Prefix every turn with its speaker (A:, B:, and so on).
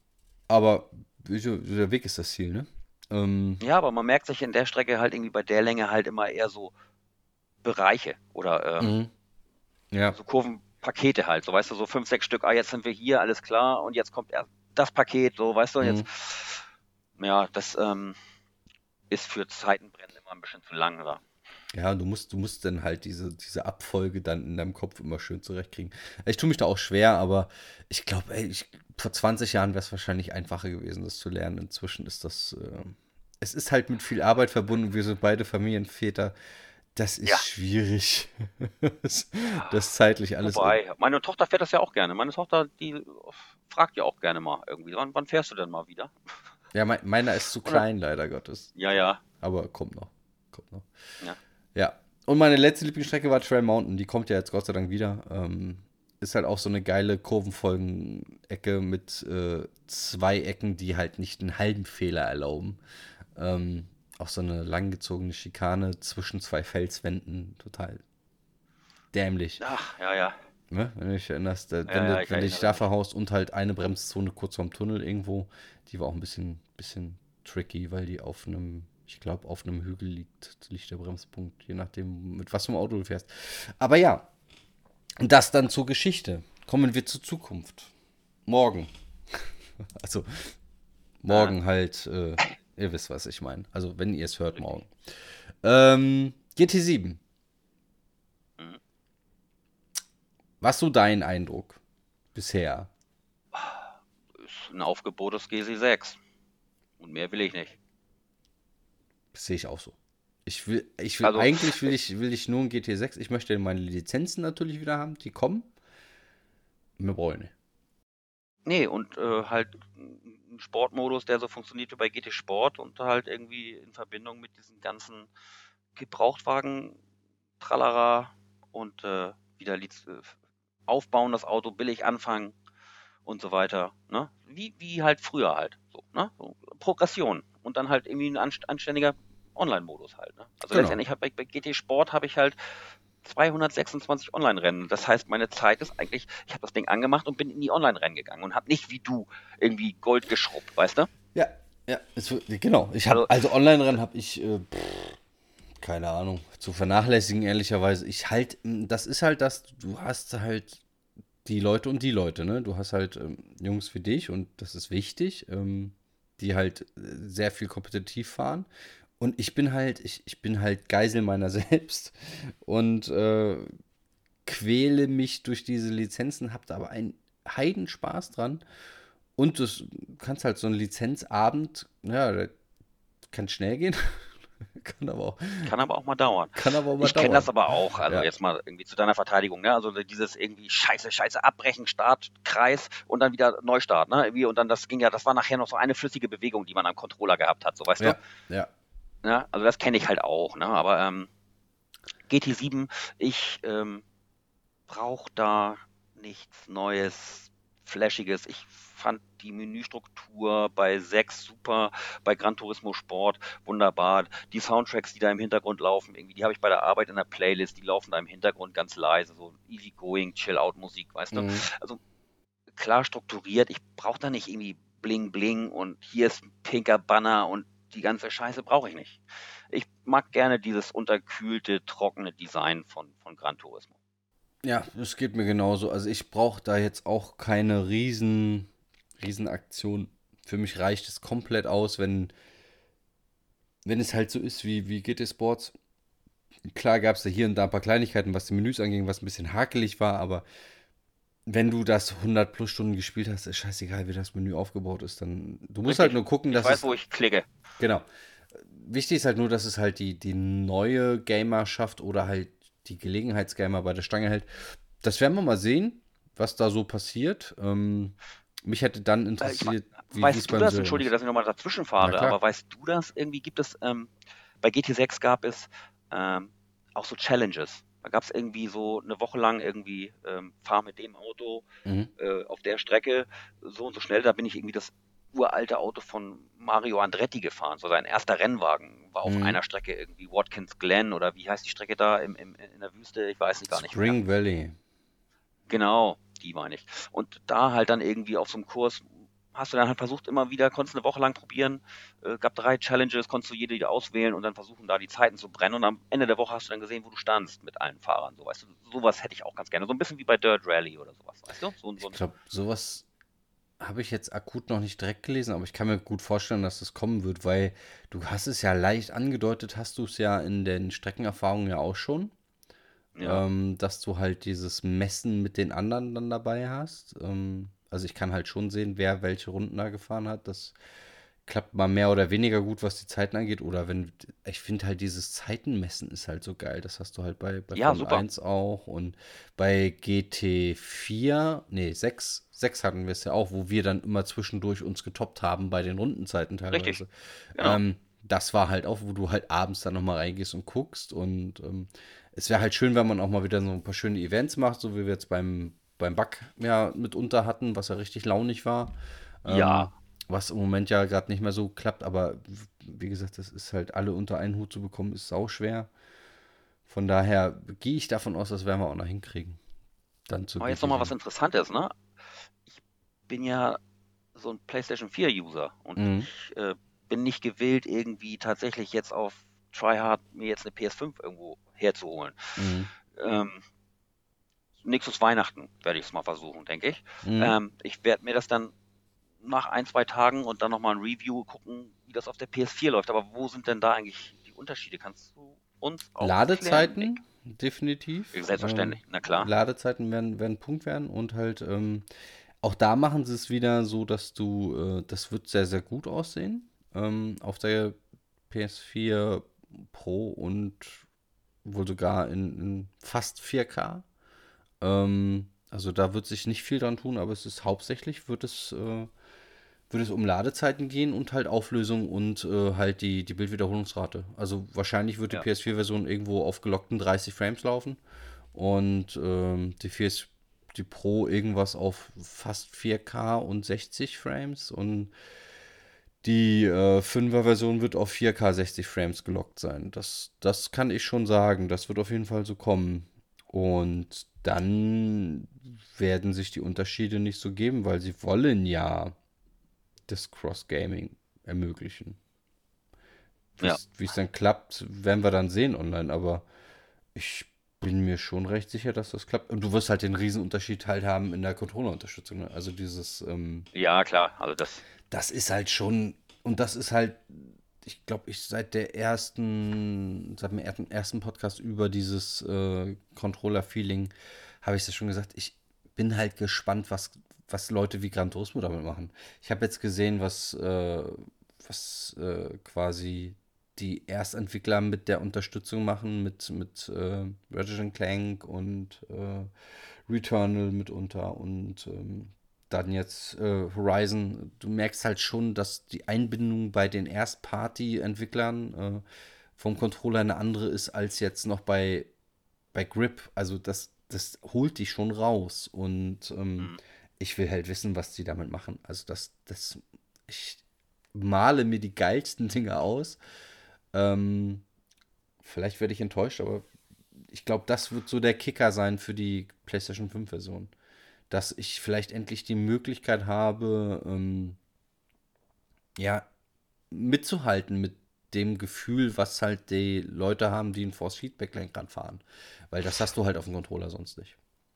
A: Aber der Weg ist das Ziel, ne? Ähm,
B: Ja, aber man merkt sich in der Strecke halt irgendwie bei der Länge halt immer eher so Bereiche oder äh,
A: mhm. Ja,
B: so Kurvenpakete halt, so weißt du, so fünf, sechs Stück, ah, jetzt sind wir hier, alles klar, und jetzt kommt erst das Paket, so, weißt du, und
A: Mhm.
B: jetzt, ja, das ähm, ist für Zeitenbrennen immer ein bisschen zu lang, oder?
A: Ja, du musst, du musst dann halt diese, diese Abfolge dann in deinem Kopf immer schön zurechtkriegen. Ich tue mich da auch schwer, aber ich glaube, vor 20 Jahren wäre es wahrscheinlich einfacher gewesen, das zu lernen. Inzwischen ist das, äh, es ist halt mit viel Arbeit verbunden. Wir sind beide Familienväter. Das ist ja. schwierig. das, das zeitlich alles.
B: Wobei, meine Tochter fährt das ja auch gerne. Meine Tochter, die fragt ja auch gerne mal irgendwie, wann, wann fährst du denn mal wieder?
A: Ja, mein, meiner ist zu klein, Oder? leider Gottes.
B: Ja, ja.
A: Aber kommt noch. Kommt noch. Ja. Ja. Und meine letzte Lieblingsstrecke war Trail Mountain. Die kommt ja jetzt Gott sei Dank wieder. Ähm, ist halt auch so eine geile Kurvenfolgen-Ecke mit äh, zwei Ecken, die halt nicht einen halben Fehler erlauben. Ähm, auch so eine langgezogene Schikane zwischen zwei Felswänden. Total dämlich.
B: Ach, ja, ja.
A: Ne? Wenn du dich erinnerst, da, ja, wenn, ja, du, wenn dich da verhaust und halt eine Bremszone kurz vorm Tunnel irgendwo, die war auch ein bisschen, bisschen tricky, weil die auf einem, ich glaube, auf einem Hügel liegt, liegt der Bremspunkt, je nachdem, mit was für einem Auto du fährst. Aber ja, das dann zur Geschichte. Kommen wir zur Zukunft. Morgen. also, morgen halt, äh, ihr wisst, was ich meine. Also, wenn ihr es hört, morgen. Ähm, GT7. Was so dein Eindruck bisher?
B: Ist ein Aufgebot des GC6. Und mehr will ich nicht.
A: Das sehe ich auch so. Ich will, ich will, also, eigentlich will ich, will ich nur ein GT6. Ich möchte meine Lizenzen natürlich wieder haben, die kommen. Mehr brauche ich nicht.
B: Nee, und äh, halt ein Sportmodus, der so funktioniert wie bei GT Sport und halt irgendwie in Verbindung mit diesen ganzen Gebrauchtwagen, Tralala und äh, wieder Liz äh, aufbauen, das Auto billig anfangen und so weiter. Ne? Wie, wie halt früher halt. So, ne? so, Progression. Und dann halt irgendwie ein anständiger Online-Modus halt. Ne? Also genau. letztendlich hab, bei, bei GT Sport habe ich halt 226 Online-Rennen. Das heißt, meine Zeit ist eigentlich, ich habe das Ding angemacht und bin in die Online-Rennen gegangen und habe nicht wie du irgendwie Gold geschrubbt, weißt du?
A: Ja, ja, es, genau. Ich habe also, also Online-Rennen habe ich äh, pff, keine Ahnung, zu vernachlässigen, ehrlicherweise. Ich halt, das ist halt das, du hast halt die Leute und die Leute, ne? Du hast halt ähm, Jungs wie dich und das ist wichtig, ähm, die halt äh, sehr viel kompetitiv fahren. Und ich bin halt, ich, ich bin halt Geisel meiner selbst und äh, quäle mich durch diese Lizenzen, hab da aber einen Heidenspaß dran. Und du kannst halt so einen Lizenzabend, ja, kann schnell gehen.
B: kann aber auch. Kann aber auch mal dauern.
A: Kann aber auch mal
B: ich kenne das aber auch. Also ja. jetzt mal irgendwie zu deiner Verteidigung, ne? Also dieses irgendwie Scheiße, Scheiße, abbrechen, Start, Kreis und dann wieder Neustart, ne? Irgendwie und dann das ging ja, das war nachher noch so eine flüssige Bewegung, die man am Controller gehabt hat, so weißt
A: ja.
B: du?
A: Ja.
B: Ja also das kenne ich halt auch, ne? Aber ähm, GT7, ich ähm, brauche da nichts Neues, Flashiges. Ich fand die Menüstruktur bei 6 super, bei Gran Turismo Sport wunderbar. Die Soundtracks, die da im Hintergrund laufen, irgendwie, die habe ich bei der Arbeit in der Playlist, die laufen da im Hintergrund ganz leise, so easy going, chill out Musik, weißt mhm. du? Also klar strukturiert, ich brauche da nicht irgendwie bling bling und hier ist ein pinker Banner und die ganze Scheiße brauche ich nicht. Ich mag gerne dieses unterkühlte, trockene Design von, von Gran Turismo.
A: Ja, das geht mir genauso. Also ich brauche da jetzt auch keine riesen Riesenaktion. Für mich reicht es komplett aus, wenn, wenn es halt so ist wie, wie GT Sports. Klar gab es da hier und da ein paar Kleinigkeiten, was die Menüs anging, was ein bisschen hakelig war, aber wenn du das 100 plus Stunden gespielt hast, ist scheißegal, wie das Menü aufgebaut ist. Dann, du musst Richtig. halt nur gucken, dass.
B: Ich weiß, es, wo ich klicke.
A: Genau. Wichtig ist halt nur, dass es halt die, die neue Gamerschaft oder halt die Gelegenheitsgamer bei der Stange hält. Das werden wir mal sehen, was da so passiert. Ähm, mich hätte dann äh, interessiert,
B: wie Weißt du das? So Entschuldige, dass ich nochmal dazwischen fahre, aber weißt du das? Irgendwie gibt es, ähm, bei GT6 gab es ähm, auch so Challenges. Da gab es irgendwie so eine Woche lang irgendwie, ähm, fahr mit dem Auto mhm. äh, auf der Strecke so und so schnell. Da bin ich irgendwie das uralte Auto von Mario Andretti gefahren. So sein erster Rennwagen war auf mhm. einer Strecke irgendwie Watkins Glen oder wie heißt die Strecke da im, im, in der Wüste? Ich weiß nicht gar nicht.
A: Spring mehr. Valley.
B: Genau die meine ich. Und da halt dann irgendwie auf so einem Kurs hast du dann halt versucht, immer wieder, konntest eine Woche lang probieren, äh, gab drei Challenges, konntest du jede wieder auswählen und dann versuchen, da die Zeiten zu brennen. Und am Ende der Woche hast du dann gesehen, wo du standst mit allen Fahrern. So, weißt du, sowas hätte ich auch ganz gerne. So ein bisschen wie bei Dirt Rally oder sowas, weißt du? So,
A: so ich glaube, sowas habe ich jetzt akut noch nicht direkt gelesen, aber ich kann mir gut vorstellen, dass das kommen wird, weil du hast es ja leicht angedeutet, hast du es ja in den Streckenerfahrungen ja auch schon. Ja. Ähm, dass du halt dieses Messen mit den anderen dann dabei hast. Ähm, also ich kann halt schon sehen, wer welche Runden da gefahren hat. Das klappt mal mehr oder weniger gut, was die Zeiten angeht. Oder wenn, ich finde halt dieses Zeitenmessen ist halt so geil. Das hast du halt bei, bei
B: ja,
A: Formel 1 auch und bei GT4, nee, 6, 6 hatten wir es ja auch, wo wir dann immer zwischendurch uns getoppt haben bei den Rundenzeiten teilweise. Richtig. Genau. Ähm, das war halt auch, wo du halt abends dann nochmal reingehst und guckst. Und ähm, es wäre halt schön, wenn man auch mal wieder so ein paar schöne Events macht, so wie wir jetzt beim, beim Bug ja mitunter hatten, was ja richtig launig war.
B: Ähm, ja.
A: Was im Moment ja gerade nicht mehr so klappt, aber wie gesagt, das ist halt alle unter einen Hut zu bekommen, ist sau schwer. Von daher gehe ich davon aus, das werden wir auch noch hinkriegen.
B: Dann zu Aber jetzt nochmal was Interessantes, ne? Ich bin ja so ein PlayStation 4 User und mhm. ich äh, bin nicht gewillt, irgendwie tatsächlich jetzt auf Tryhard mir jetzt eine PS5 irgendwo herzuholen. Mhm. Ähm, nächstes Weihnachten werde ich es mal versuchen, denke ich. Mhm. Ähm, ich werde mir das dann nach ein, zwei Tagen und dann nochmal ein Review gucken, wie das auf der PS4 läuft. Aber wo sind denn da eigentlich die Unterschiede? Kannst du uns
A: auch Ladezeiten, erklären? definitiv.
B: Selbstverständlich, ähm, na klar.
A: Ladezeiten werden, werden Punkt werden und halt ähm, auch da machen sie es wieder so, dass du, äh, das wird sehr, sehr gut aussehen. Ähm, auf der PS4 Pro und wohl sogar in, in fast 4K. Ähm, also da wird sich nicht viel dran tun, aber es ist hauptsächlich, wird es äh, würde es um Ladezeiten gehen und halt Auflösung und äh, halt die, die Bildwiederholungsrate. Also wahrscheinlich wird die ja. PS4-Version irgendwo auf gelockten 30 Frames laufen und ähm, die, PS, die Pro irgendwas auf fast 4K und 60 Frames und die äh, 5er-Version wird auf 4K 60 Frames gelockt sein. Das, das kann ich schon sagen. Das wird auf jeden Fall so kommen. Und dann werden sich die Unterschiede nicht so geben, weil sie wollen ja das Cross-Gaming ermöglichen. Wie ja. es dann klappt, werden wir dann sehen online, aber ich bin mir schon recht sicher, dass das klappt. Und du wirst halt den Riesenunterschied halt haben in der Controller-Unterstützung. Ne? Also dieses. Ähm,
B: ja, klar, also das.
A: Das ist halt schon. Und das ist halt, ich glaube, ich seit der ersten, seit dem ersten Podcast über dieses äh, Controller-Feeling habe ich ja schon gesagt. Ich bin halt gespannt, was was Leute wie Gran Turismo damit machen. Ich habe jetzt gesehen, was, äh, was äh, quasi die Erstentwickler mit der Unterstützung machen, mit, mit äh, Ratchet Clank und äh, Returnal mitunter und ähm, dann jetzt äh, Horizon. Du merkst halt schon, dass die Einbindung bei den Erst-Party-Entwicklern äh, vom Controller eine andere ist als jetzt noch bei, bei Grip. Also das, das holt dich schon raus und ähm, mhm ich will halt wissen, was die damit machen. Also das, das, ich male mir die geilsten Dinge aus. Ähm, vielleicht werde ich enttäuscht, aber ich glaube, das wird so der Kicker sein für die PlayStation 5 Version. Dass ich vielleicht endlich die Möglichkeit habe, ähm, ja, mitzuhalten mit dem Gefühl, was halt die Leute haben, die ein Force Feedback Lenkrad fahren. Weil das hast du halt auf dem Controller sonst nicht.